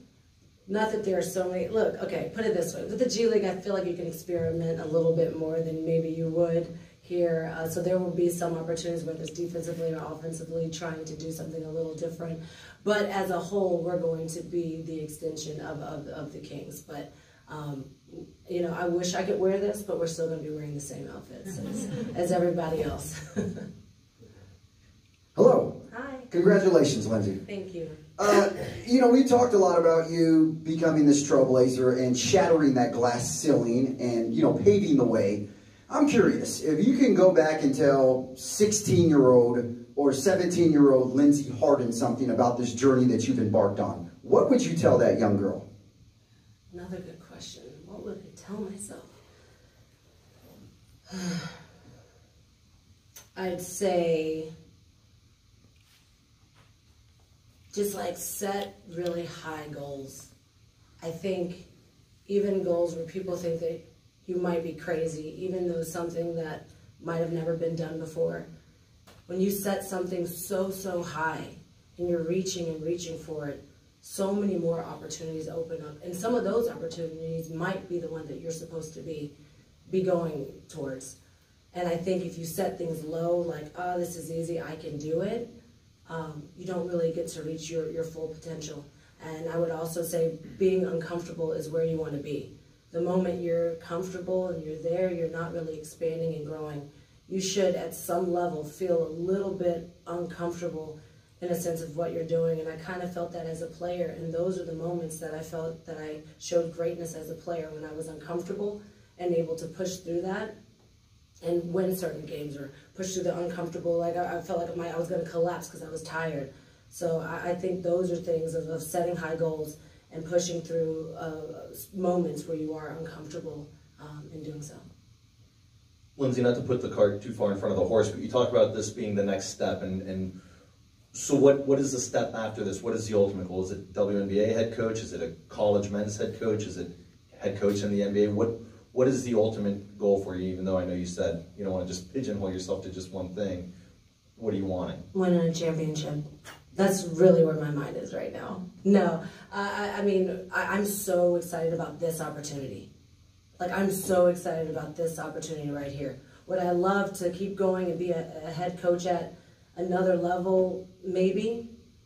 not that there are so many. Look, okay, put it this way: with the G League, I feel like you can experiment a little bit more than maybe you would here. Uh, so there will be some opportunities, whether it's defensively or offensively, trying to do something a little different. But as a whole, we're going to be the extension of, of, of the Kings. But um, you know, I wish I could wear this, but we're still going to be wearing the same outfits as, as everybody else. Hello. Hi. Congratulations, Lindsey. Thank you. Uh, you know, we talked a lot about you becoming this trailblazer and shattering that glass ceiling and, you know, paving the way. I'm curious, if you can go back and tell 16-year-old or 17-year-old Lindsey Harding something about this journey that you've embarked on, what would you tell that young girl? Another good question. What would I tell myself? I'd say just like set really high goals. I think even goals where people think that you might be crazy, even though something that might have never been done before. When you set something so, so high and you're reaching and reaching for it, so many more opportunities open up. And some of those opportunities might be the one that you're supposed to be, be going towards. And I think if you set things low, like, oh, this is easy, I can do it, um, you don't really get to reach your, your full potential. And I would also say being uncomfortable is where you want to be. The moment you're comfortable and you're there, you're not really expanding and growing. You should, at some level, feel a little bit uncomfortable in a sense of what you're doing. And I kind of felt that as a player. And those are the moments that I felt that I showed greatness as a player when I was uncomfortable and able to push through that and win certain games or push through the uncomfortable. Like I, I felt like my, I was going to collapse because I was tired. So I, I, think those are things of, of, setting high goals and pushing through uh, moments where you are uncomfortable um, in doing so. Lindsey, not to put the cart too far in front of the horse, but you talk about this being the next step, and, and so what, what is the step after this? What is the ultimate goal? Is it WNBA head coach? Is it a college men's head coach? Is it head coach in the NBA? What what is the ultimate goal for you? Even though I know you said you don't want to just pigeonhole yourself to just one thing, what are you wanting? Winning a championship. That's really where my mind is right now. No, I, I mean I, I'm so excited about this opportunity. Like I'm so excited about this opportunity right here. Would I love to keep going and be a, a head coach at another level? Maybe,